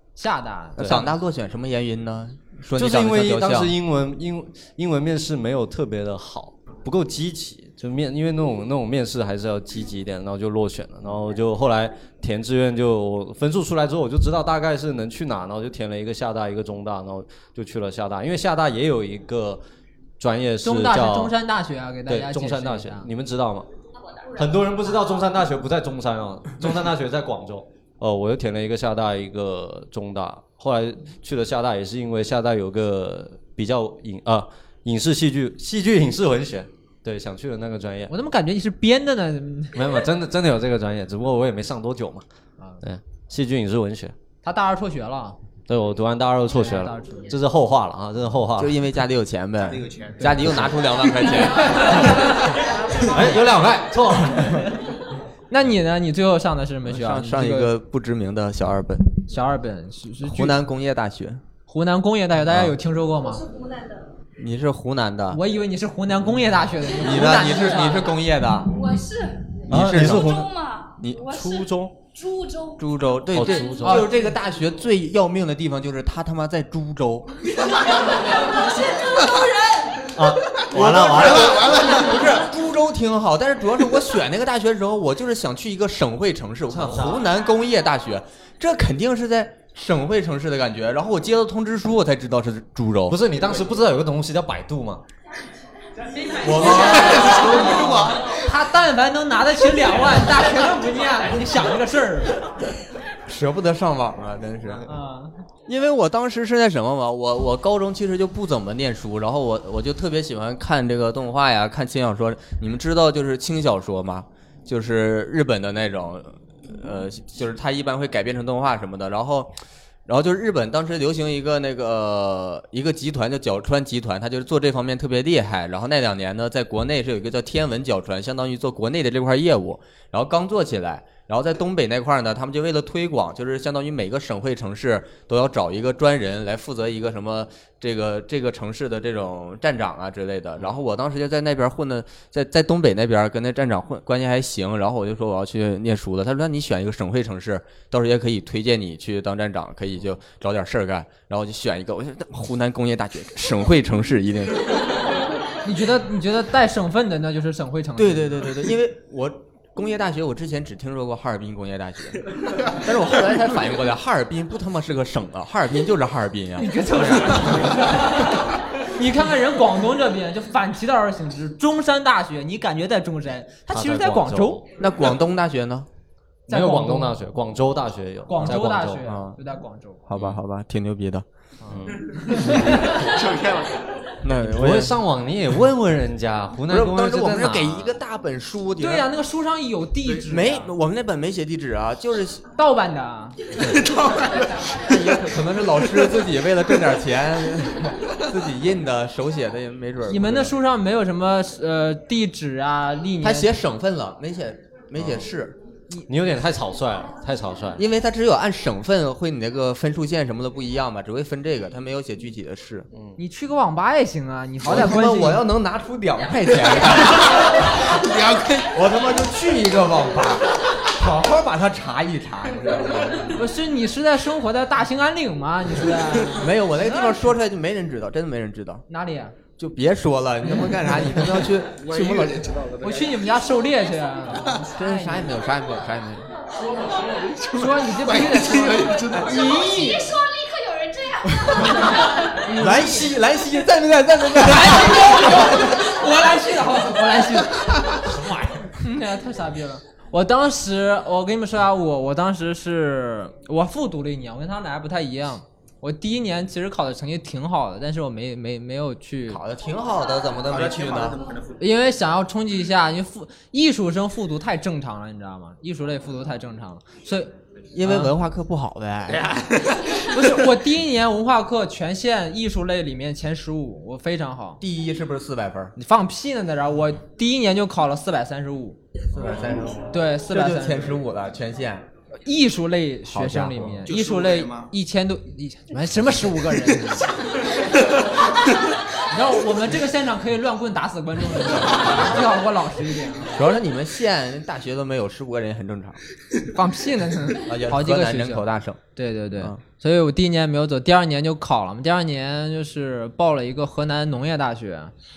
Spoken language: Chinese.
厦大。那呃港大落选什么原因呢？说就你是长因得为像雕当时像。英文英英文面试没有特别的好，不够积极，就面因为那种那种面试还是要积极一点，然后就落选了，然后就后来填志愿就分数出来之后我就知道大概是能去哪，然后就填了一个厦大一个中大，然后就去了厦大，因为厦大也有一个专业是中大是叫中山大学啊，给大家对中山大解学释一下，你们知道吗？很多人不知道中山大学不在中 山哦，中山大学在广州。哦，我又填了一个厦大，一个中大，后来去了厦大也是因为厦大有个比较影啊、影视戏剧戏剧影视文学，对，想去了那个专业我。怎么感觉你是编的呢？ 没有，没有真的真的有这个专业，只不过我也没上多久嘛。啊对，戏剧影视文学，他大二辍 学了，对我读完大二就辍学大二了辍学，这是后话了啊，这是后话就了是。因为家里有钱呗，家里有钱对又拿出两万块钱， 哎，有两块错 了。那你呢？你最后上的是什么学校？上上你一这个不知名的小二本，小二本是是湖南啊工业大学。湖南工业大学，大家有听说过吗？你是湖南的，我以为你是湖南工业大学的，你你呢？你是你是工业的，我是你啊是你是什么湖初中嘛，你我是初中株洲，株洲，对哦对，株洲就是这个大学最要命的地方就是他他妈在株洲，啊，完了完了。不是株洲挺好，但是主要是我选那个大学的时候，我就是想去一个省会城市。我看湖南工业大学，这肯定是在省会城市的感觉。然后我接到通知书，我才知道是株洲。不是你当时不知道有个东西叫百度吗？我吗？ 他但凡能拿得起两万，大学都不念，你想这个事儿舍不得上网啊，真是。啊？因为我当时是在什么嘛，我我高中其实就不怎么念书，然后我我就特别喜欢看这个动画呀，看轻小说。你们知道就是轻小说吗？就是日本的那种，呃，就是它一般会改编成动画什么的。然后，然后就是日本当时流行一个那个、一个集团叫角川集团，它就是做这方面特别厉害。然后那两年呢，在国内是有一个叫天文角川，相当于做国内的这块业务，然后刚做起来。然后在东北那块儿呢，他们就为了推广，就是相当于每个省会城市都要找一个专人来负责一个什么这个这个城市的这种站长啊之类的。然后我当时就在那边混的，在在东北那边跟那站长混关系还行。然后我就说我要去念书了，他说那你选一个省会城市，到时候也可以推荐你去当站长，可以就找点事儿干。然后我就选一个，我就湖南工业大学省会城市一定。你觉得你觉得带省份的那就是省会城市？对对对对对，因为我工业大学我之前只听说过哈尔滨工业大学，但是我后来才反应过来，哈尔滨不他妈是个省啊，哈尔滨就是哈尔滨啊。 你看看人广东这边，就反其道而行之。中山大学，你感觉在中山，它其实在广州，那广东大学呢？在没有广广东东大学，广州大学有，广在州大学啊就在广州。好吧，好吧，挺牛逼的。整天了。那不会上网你也问问人家，不湖南是工业当时是我在们是哪给一个大本书，顶对呀、那个书上有地址，啊没，我们那本没写地址啊，就是盗版的啊。也可能是老师自己为了挣点钱，自己印的手写的也没准儿。你们的书上没有什么呃地址啊、历年？他写省份了，没写没写市。你有点太草率了，太草率了。因为它只有按省份会你那个分数线什么的不一样嘛，只会分这个，它没有写具体的市。你去个网吧也行啊，你嗯好好歹歹他关妈心。我要能拿出两块钱，两块， 我他妈就去一个网吧，好好把它查一查，你知道吗？不是你是在生活在大兴安岭吗？你是在 没有，我那个地方说出来就没人知道，真的没人知道，哪里？啊就别说了，你他妈干啥？你他妈要去去 我老人知道了，我去你们家狩猎去。啊真是啥也没有，啥也没有，啥也没有。说你这必须得一个人知道。哎你一说立刻有人这样，兰溪，兰溪，在没在？在没在？ 我来去的，好吧，我来去的。什么玩意儿？嗯， 哎呀，太傻逼了。我当时，我跟你们说啊，我我当时是我复读了一年，我跟他们还不太一样。我第一年其实考的成绩挺好的，但是我没没没有去，考的挺好的，怎么的好没的去挺好的，怎呢？么可能复读？因为想要冲击一下，因为复艺术生复读太正常了，你知道吗？艺术类复读太正常了，所以因为文化课不好呗。不是我第一年文化课全县艺术类里面前十五，我非常好。第一是不是四百分？你放屁呢，在这儿！我第一年就考了四百三十五，四百三十五，对，四这百就三前十十五了，全县。艺术类学生里面好，家伙艺术类就15个人吗一千多，一千什么十五 个人？然后我们这个现场可以乱棍打死观众的，最好给我老实一点啊！主要是你们县大学都没有，十五个人也很正常。放屁呢啊，也，是好几个河南学人口校。大省，对对对嗯，所以我第一年没有走，第二年就考了嘛。第二年就是报了一个河南农业大学，